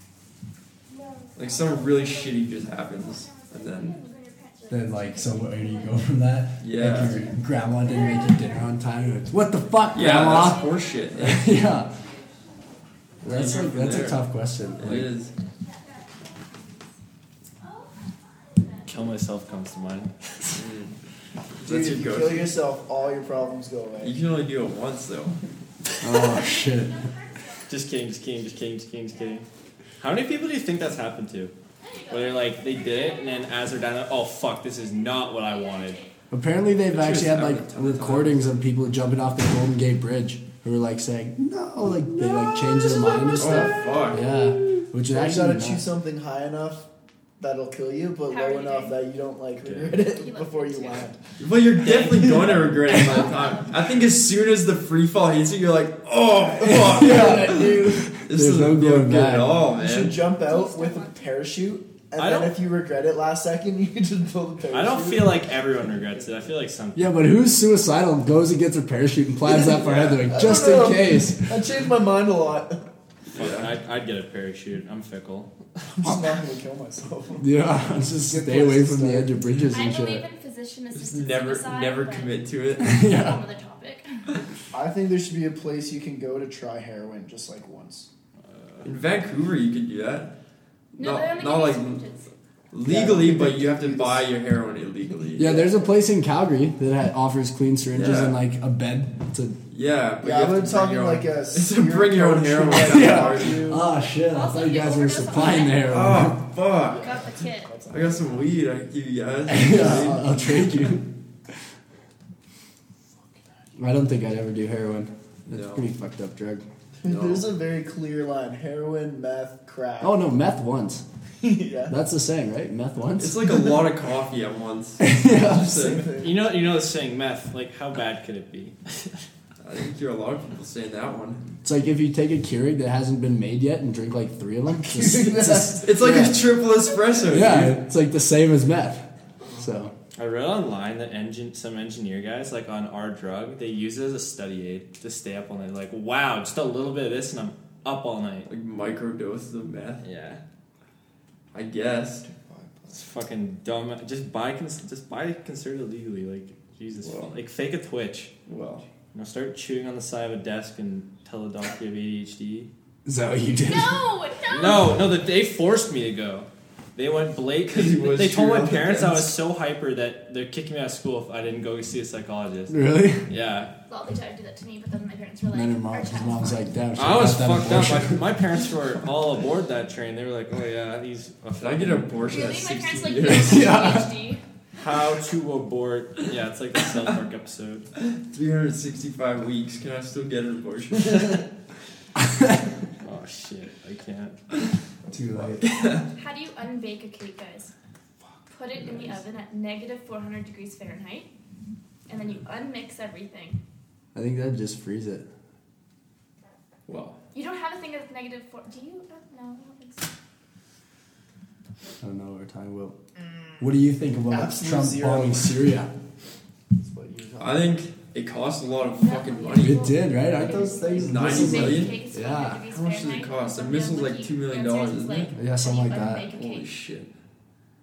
Like something really shitty just happens, and then then like, so where do you go from that? Yeah. Like your grandma didn't make you dinner on time. You're like, what the fuck, yeah, that's grandma? horseshit. man. yeah. Where That's do you go from like that's there? a tough question. It Like, is. Kill myself comes to mind. Mm. Dude, That's if your you kill go-to. yourself, all your problems go You away. can only do it once though. oh shit. Just kidding, just kidding, just kidding, just kidding, just kidding. How many people do you think that's happened to? Where they're like, they did it, and then as they're down there, oh fuck, this is not what I wanted. Apparently, they've It's actually just had like happened a ton of recordings of people jumping off the Golden Gate Bridge who were like saying no, like they like changed their mind and Oh stuff. fuck. Yeah, which is You actually gotta choose nuts. something high enough that'll kill you, but How are low you enough doing? that you don't like Good. regret it You look before good you too. land. But you're definitely going to regret it by the time. I think as soon as the free fall hits you, you're like, oh, fuck. Yeah, dude. This There's no doesn't feel going good at back. all, You should man. jump out with a parachute, and I then don't- if you regret it last second, you can just pull the parachute. I don't feel like everyone regrets it. I feel like some. Yeah, but who's suicidal and goes and gets a parachute and plans that far ahead? They're I like, just don't in know. case. I changed my mind a lot. Fuck, I'd, I'd get a parachute. I'm fickle. I'm just not gonna kill myself. Yeah, just Good stay away place to from the start. edge of bridges I and believe shit. in physician Just assisted never, suicide. never but commit to it. that's a Yeah. whole other topic. I think there should be a place you can go to try heroin just like once. In Vancouver, you could do that. No, Not- they only not give you like- symptoms. Legally, Yeah, but you have to buy your heroin illegally. Yeah, there's a place in Calgary that ha- offers clean syringes Yeah. and like a bed to. Yeah, Yeah, but I'm you have not to bring talking your own. like a. It's a bring your own heroin. Yeah. Oh shit! I Also, thought you you guys were overdose on supplying the that. heroin. Oh, fuck. Got the kit. I got some weed I can give you guys. yeah, I'll, I'll trade you. I don't think I'd ever do heroin. That's No. a pretty fucked up drug. There's a very clear line: heroin, meth, crack. Oh no, meth once. yeah. That's the saying, right? It's Meth once. like a lot of coffee at once. yeah. Same So, thing. You know, you know the saying meth. Like, how bad could it be? I think hear a lot of people saying that one. It's like if you take a Keurig that hasn't been made yet and drink like three of them. It's, the s- it's the s- It's like a triple espresso. yeah, dude. it's like the same as meth. So I read online that engine some engineer guys like on our drug they use it as a study aid to stay up all night. Like wow, just a little bit of this and I'm up all night. Like microdoses of meth, Yeah, I guess. it's fucking dumb. Just buy cons- just buy consider it legally. Like Jesus, Well. like fake a twitch. Well, You know, start chewing on the side of a desk and tell the doctor you have ADHD. Is that what you did? No, no. No, no, that they forced me to go. They went Blake. He was They told my chewing on the parents I desk. was so hyper that they're kicking me out of school if I didn't go see a psychologist. Really? Yeah, Well, they tried to do that to me, but then my parents were like, And then her mom, "Our his child's mom's fine." like, damn, she I was got that fucked up. abortion. My, my parents were all aboard that train. They were like, "Oh yeah, he's a did I get an fucking- abortion really? at My parents 60 like, years? PhD. how to abort." Yeah, it's like the South Park episode. 365 weeks. Can I still get an abortion? Oh shit, I can't. Too late. How do you unbake a cake, guys? Put it in the oven at negative 400 degrees Fahrenheit, and then you unmix everything. I think that'd just freeze it. well, You don't have a thing that's negative 4. Do you? Uh, no, I don't think so. I don't know what we're talking about. What do you think about Mm. Absolute Trump zero. bombing Syria? That's what you were I think it costs a lot of No. fucking money. It did, right? I thought. those things- Nine Nine million? Yeah. How much does it cost? A missile's like $2 million, isn't it? Yeah, something like that. Holy shit.